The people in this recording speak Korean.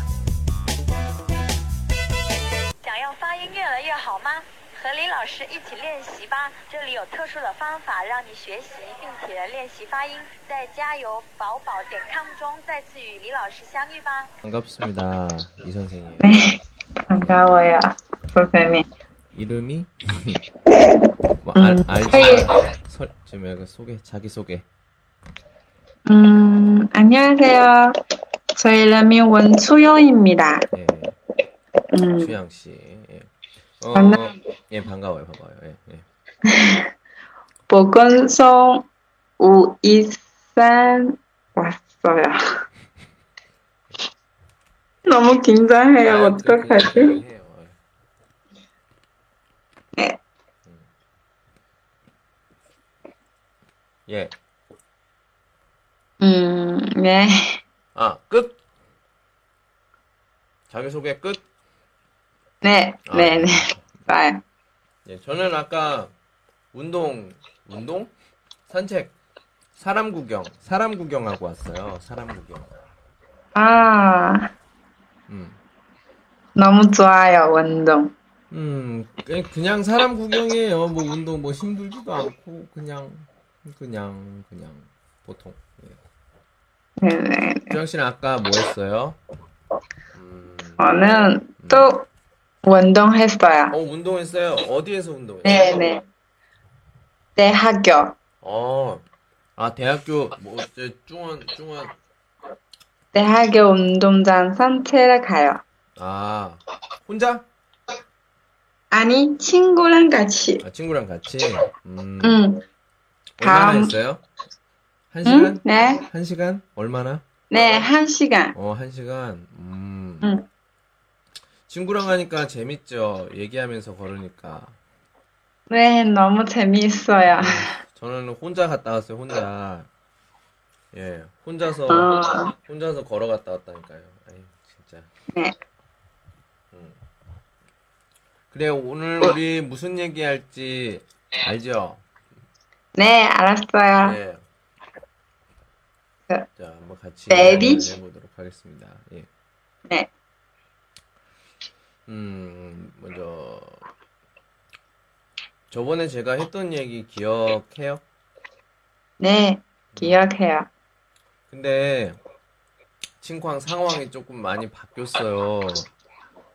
想要发音越来越好吗？和李老师一起练习吧，这里有特殊的方法让你学习并且练习发音，在加油宝宝点 com 中再次与李老师相遇吧。 반갑습니다. 이 선생님. 네, 반가워요, 선생님. 이름이 뭐 알, 알지? 네. 설, 지금 약간 소개 자기 소개. 음, 안녕하세요. 저 이름이 원수영입니다. 예, 음, 주양 씨. 예. 어, 반가워요. 예, 반가워요, 반가워요. 예, 예. 보건소 우이산 왔어요. 너무 네, 긴장해요. 네, 어떡하지? 아, 해요. 네. 음. 예. 음, 네. 아, 끝. 자기 소개 끝. 네, 아, 네, 네. 좋아요. 예, 저는 아까 운동, 운동? 산책, 사람 구경, 사람 구경하고 왔어요. 사람 구경. 아, 음. 너무 좋아요, 원동. 음, 그냥- 그냥 사람 구경이에요. 뭐 운동 뭐 힘들지도 않고 그냥 그냥 그냥 보통. 예. 네네. 주영 씨는 아까 뭐 했어요? 음, 저는 음. 또 원동했어요. 어, 운동했어요. 어디에서 운동했어요? 네네. 네, 학교. 어, 아, 대학교, 뭐, 저 중원, 중원, 네, 학교 운동장 산책을 가요. 아, 혼자? 아니, 친구랑 같이. 아, 친구랑 같이? 음, 응, 얼마나 다음. 했어요? 한 응, 시간? 네. 한 시간? 얼마나? 네, 한 시간. 어, 한 시간? 음. 응. 친구랑 하니까 재밌죠? 얘기하면서 걸으니까. 네, 너무 재미있어요. 저는 혼자 갔다 왔어요, 혼자. 예, 혼자서, 어. 혼자서 걸어갔다 왔다니까요. 아이, 진짜. 네. 음. 그래, 오늘 우리 무슨 얘기할지 알죠? 네, 알았어요. 예. 네. 자, 한번 같이 레디? 이야기를 해보도록 하겠습니다. 예. 네. 음, 먼저, 저번에 제가 했던 얘기 기억해요? 네, 기억해요. 근데 친구랑 상황이 조금 많이 바뀌었어요.